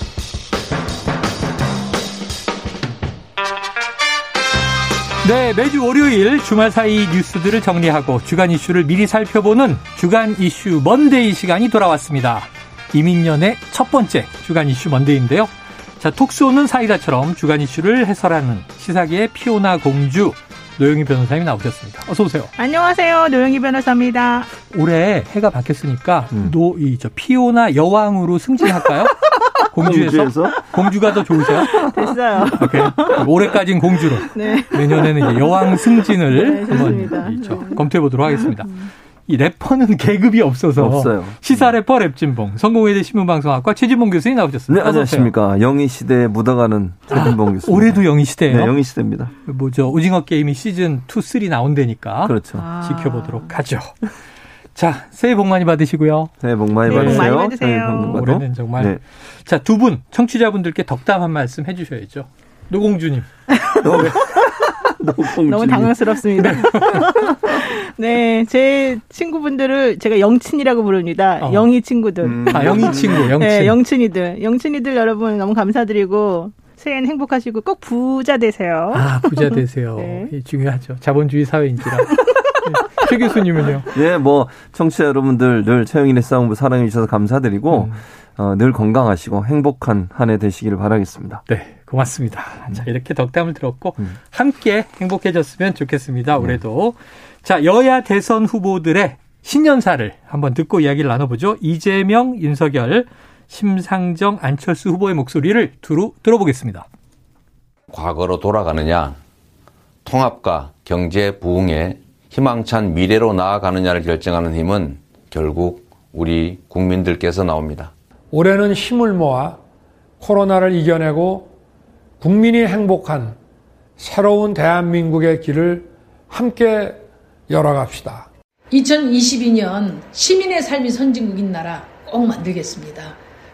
네, 매주 월요일 주말 사이 뉴스들을 정리하고 주간 이슈를 미리 살펴보는 주간 이슈 먼데이 시간이 돌아왔습니다. 이민년의 첫 번째 주간 이슈 먼데이인데요. 자, 톡쏘는 사이다처럼 주간 이슈를 해설하는 시사계의 피오나 공주 노영희 변호사님이 나오셨습니다. 어서 오세요. 안녕하세요. 노영희 변호사입니다. 올해 해가 바뀌었으니까 음. 노이저 피오나 여왕으로 승진할까요? 공주에서? 공주에서? 공주가 더 좋으세요? 됐어요. 오케이. 올해까지는 공주로. 네. 내년에는 이제 여왕 승진을 네, 한번 네. 검토해 보도록 하겠습니다. 음. 이 래퍼는 계급이 없어서 없어요. 시사 래퍼 랩진봉 성공회대 신문방송학과 최진봉 교수님 나오셨습니다. 네, 안녕하십니까. 영희 시대에 묻어가는 최진봉 아, 교수님. 올해도 영희 시대예요? 네, 영희 시대입니다. 뭐죠? 오징어 게임이 시즌 2, 3 나온다니까. 그렇죠. 아. 지켜보도록 하죠. 자, 새해 복 많이 받으시고요. 새해 복 많이 네. 받으세요. 많이 받으세요. 올해는 정말. 네. 자, 두 분, 청취자분들께 덕담 한 말씀 해주셔야죠. 노공주님. 너무 당황스럽습니다. 네, 제 친구분들을 제가 영친이라고 부릅니다. 어. 영희 친구들. 음. 아, 영희 친구, 영친. 네, 영친이들. 영친이들 여러분 너무 감사드리고 새해는 행복하시고 꼭 부자 되세요. 아, 부자 되세요. 네. 중요하죠. 자본주의 사회인지라. 네. 최 교수님은요? 네, 뭐 청취자 여러분들 늘 최영인의 싸움부 사랑해 주셔서 감사드리고 음. 어, 늘 건강하시고 행복한 한 해 되시기를 바라겠습니다. 네, 고맙습니다. 음. 자, 이렇게 덕담을 들었고 음. 함께 행복해졌으면 좋겠습니다. 네. 올해도. 네. 자, 여야 대선 후보들의 신년사를 한번 듣고 이야기를 나눠보죠. 이재명, 윤석열, 심상정, 안철수 후보의 목소리를 두루 들어보겠습니다. 과거로 돌아가느냐, 통합과 경제 부흥에 희망찬 미래로 나아가느냐를 결정하는 힘은 결국 우리 국민들께서 나옵니다. 올해는 힘을 모아 코로나를 이겨내고 국민이 행복한 새로운 대한민국의 길을 함께 열어갑시다. 2022년 시민의 삶이 선진국인 나라 꼭 만들겠습니다.